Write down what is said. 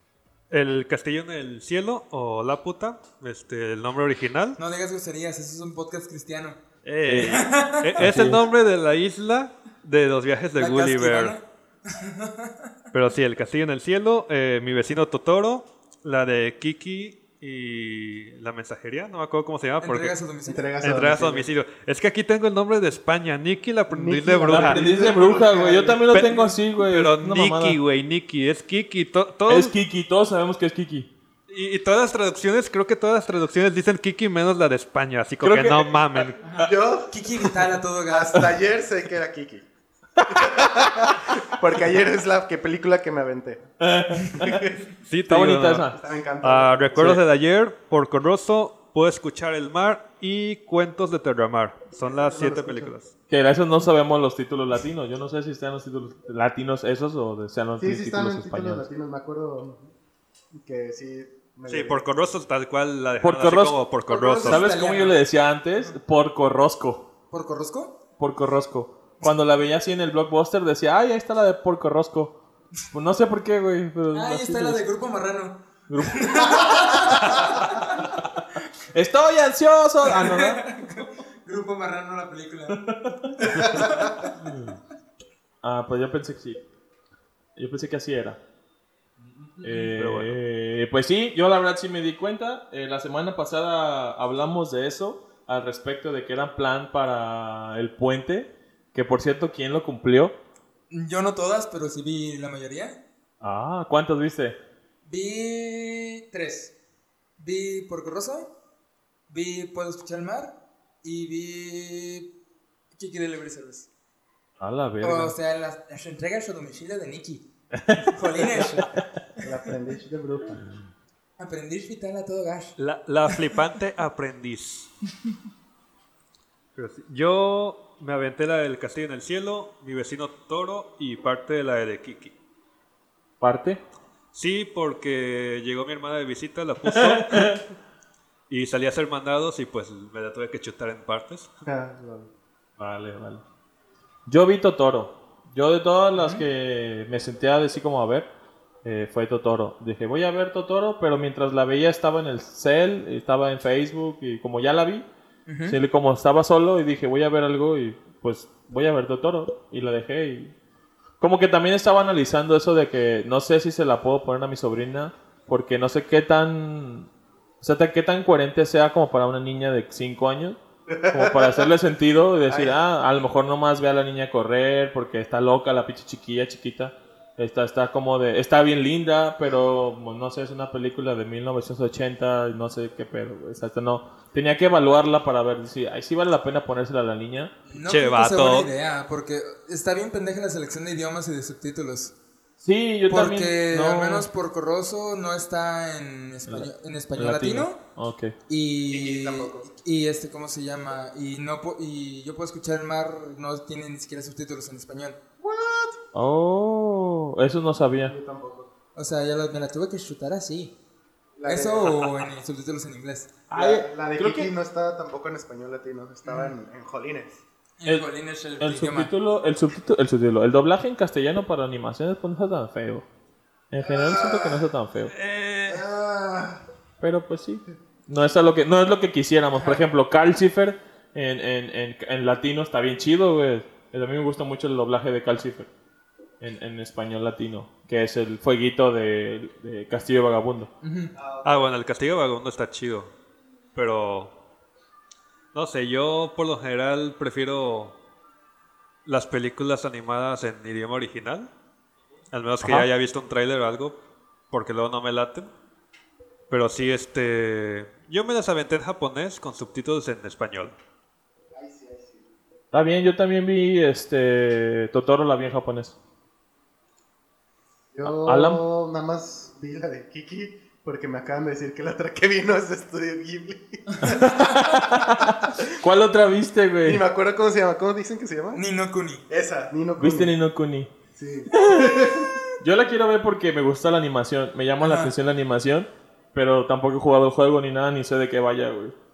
El Castillo en el Cielo o La Puta, este, el nombre original. No digas groserías, eso es un podcast cristiano. Eh, eh, es el nombre de la isla de los viajes de La Gulliver. casquivana. Pero sí, El Castillo en el Cielo, eh, Mi vecino Totoro, la de Kiki y La Mensajería, no me acuerdo cómo se llama. Porque... Entregas a domicilio. Entregas Entregas a domicilio. Es que aquí tengo el nombre de España, Nicky la aprendiz de La bruja. aprendiz de bruja, güey. Yo también lo Pe- tengo así, güey. Pero Es una Nicky, mamada. güey, Nicky, es Kiki. to- todos- Es Kiki, todos sabemos que es Kiki. y, y todas las traducciones, creo que todas las traducciones dicen Kiki menos la de España, así como Creo que, que- no mamen. Yo Kiki Vital a todo gas. hasta ayer sé que era Kiki. Porque ayer es la que película que me aventé. Sí, Está te digo, bonita no. esa. Me encantó. Ah, recuerdos del ayer, Porco Rosso, Puedo escuchar el mar y Cuentos de Terramar. Son las siete películas. Que a esos no sabemos los títulos latinos. Yo no sé si están los títulos latinos esos o sean los sí, sí, están títulos en títulos españoles. latinos. Me acuerdo que sí. me Sí, leí. Porco Rosso tal cual la dejaron Porco así Rosso. como Porco Porco Rosso. Rosso. ¿Sabes cómo yo le decía antes? Porco Rosco. ¿Por Corrosco? Porco Rosco. Cuando la veía así en el blockbuster decía, ay, ahí está la de Porco Rosco. Pues no sé por qué, güey. pero Ah, ahí así está le la de decía. Grupo Marrano. Estoy ansioso. Ah, no, no. Grupo Marrano, la película. Ah, pues yo pensé que sí. Yo pensé que así era. Eh, Pero bueno. eh, Pues sí, yo la verdad sí me di cuenta. Eh, la semana pasada hablamos de eso, al respecto de que era plan para el puente, que por cierto, ¿quién lo cumplió? Yo no todas, pero sí vi la mayoría. Ah, ¿cuántos viste? Vi tres. Vi Por Corroso, vi Puedo Escuchar el Mar y vi Kiki Delivery Service. A la verga. O sea, las, las entregas a domicilio de Nicky. Jolines. El aprendiz de bruja. Aprendiz vital a todo gas. La, la flipante aprendiz. Pero sí, Yo me aventé la del Castillo en el Cielo, mi vecino Toro y parte de la de Kiki. ¿Parte? Sí, porque llegó mi hermana de visita, la puso y salí a hacer mandados y pues me la tuve que chutar en partes. Ah, no. Vale, vale. Yo vi Totoro. Yo de todas las que me senté así como a ver, eh, fue Totoro. Dije, voy a ver Totoro, pero mientras la veía estaba en el cel, estaba en Facebook y como ya la vi, Ujú. sí, como estaba solo y dije, voy a ver algo y pues voy a ver Totoro y la dejé y como que también estaba analizando eso de que no sé si se la puedo poner a mi sobrina porque no sé qué tan o sea, tan- qué tan coherente sea como para una niña de 5 años. Como para hacerle sentido y decir, ah, a lo mejor nomás ve a la niña correr porque está loca, la pinche chiquilla, chiquita. Está, está como de, está bien linda, pero bueno, no sé, es una película de 1980, no sé qué pedo, güey. O sea, esto no. Tenía que evaluarla para ver si, ay, sí vale la pena ponérsela a la niña. No Che, creo que sea vato. buena idea, porque está bien pendeja la selección de idiomas y de subtítulos. Sí, yo Porque también. no, al menos por Corroso no está en español, en español latino. Ok. Y, Y tampoco. y este, ¿cómo se llama? Y no po- y yo puedo escuchar el mar, no tiene ni siquiera subtítulos en español. Oh, eso no sabía. Yo tampoco. O sea, ya la- me la tuve que chutar así. La de- Eso o en subtítulos en inglés. La, la de creo Kiki que- no estaba tampoco en español latino, estaba en, en Jolines. En El- Jolín es el, El idioma. subtítulo, el subtítulo, el subtítulo, el doblaje en castellano para animaciones pues, no está tan feo. En general siento que no está tan feo. Eh, Ah, Pero pues sí. No es, a lo que, no es lo que quisiéramos. Por ejemplo, Calcifer en, en, en, en latino está bien chido, güey. A mí me gusta mucho el doblaje de Calcifer en, en español latino, que es el fueguito de, de Castillo Vagabundo. Ah, bueno, el Castillo Vagabundo está chido. Pero. No sé, yo por lo general prefiero las películas animadas en idioma original. Al menos que Ajá. ya haya visto un tráiler o algo, porque luego no me laten. Pero sí, este. Yo me las aventé en japonés con subtítulos en español. Está bien, yo también vi este Totoro la vi en japonés. Yo Alan. nada más vi la de Kiki porque me acaban de decir que la otra que vino es de Estudio Ghibli. ¿Cuál otra viste, Ni güey? me acuerdo cómo se llama. ¿Cómo dicen que se llama? Ni no Kuni. Esa, Nino Kuni. ¿Viste Nino Kuni? Sí. Yo la quiero ver porque me gusta la animación, me llama la Ajá. atención la animación, pero tampoco he jugado el juego ni nada, ni sé de qué vaya, güey.